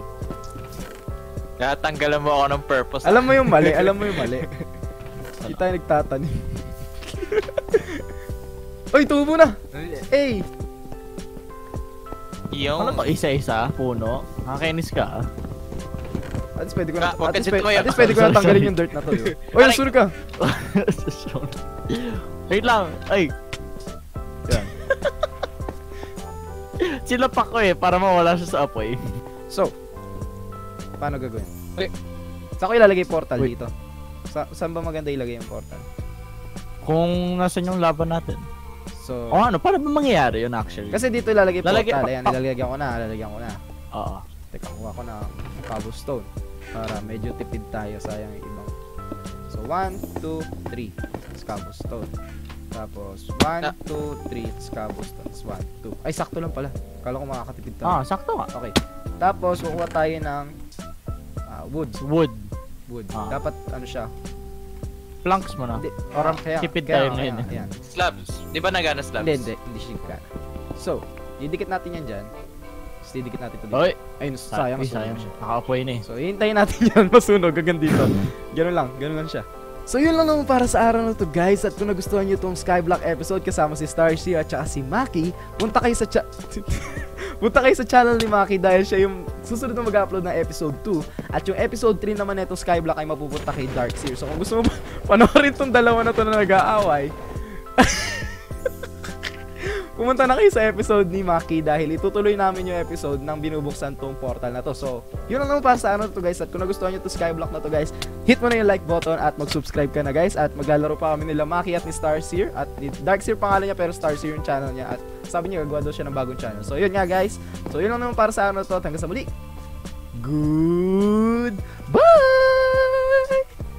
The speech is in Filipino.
Natanggalan mo ako ng purpose. Alam mo yung mali, alam mo yung mali. Hindi tayo nagtatanim. Uy, tubo na! Hey! Yung... Ano to? Isa-isa? Puno? Nakakainis ka ah. At least pwede ko na, Ah, at least pwede, at least pwede ko na Sorry, tanggalin yung dirt na to. yun. Uy, Aray. sur ka! Wait lang. Ay. Yan. Sinapak ko eh, para mawala siya sa apoy. So, paano gagawin? Uy. Saan ko ilalagay portal Wait. dito? Sa, saan ba maganda ilagay yung portal? Kung nasan yung laban natin. So, O ano, paano ba mangyayari yun actually? kasi dito ilalagay Lalagay- portal. Ayan, ilalagyan ko na, ilalagyan ko na. Oo. Teka, kuha ko ng cobblestone. Para medyo tipid tayo, sayang yung ibang. So, 1, 2, 3. Tapos cobblestone. Tapos, 1, Ah. 2, 3. Tapos cobblestone. Tapos 1, 2. Ay, sakto lang pala. Kala ko makakatipid tayo. Ah, sakto nga. Okay. Tapos, kukuha tayo ng ah, wood. Wood. Wood. Ah. Dapat, ano siya? Planks mo na. Hindi. Parang ah, kaya- tipid kaya- tayo ngayon kaya-. Slabs. Di ba nagana slabs? Hindi, hindi. Hindi siya gana. So, didikit natin yan dyan. Didikit natin ito dito. Oy, Ayun, sayang. Ay, sayang. siya. Nakaapoy na eh. So, hintayin natin yan masunog hanggang dito. Ganun lang, ganun lang siya. So, yun lang naman para sa araw na to guys. At kung nagustuhan nyo itong Skyblock episode kasama si Starcy at saka si Maki, punta kayo sa cha- punta kayo sa channel ni Maki dahil siya yung susunod na mag-upload ng episode 2. At yung episode 3 naman nito Skyblock ay mapupunta kay Darkseer. So, kung gusto mo panoorin tong dalawa na to na nag-aaway, pumunta na kayo sa episode ni Maki dahil itutuloy namin yung episode ng binubuksan tong portal na to. So, yun lang para sa ano to guys. At kung nagustuhan nyo to skyblock na to guys, hit mo na yung like button at mag-subscribe ka na guys. At maglalaro pa kami nila Maki at ni Starseer. At ni Darkseer pangalan niya pero Starseer yung channel niya. At sabi niya gagawa daw siya ng bagong channel. So, yun nga guys. So, yun lang naman para sa ano to. At hanggang sa muli. Good bye!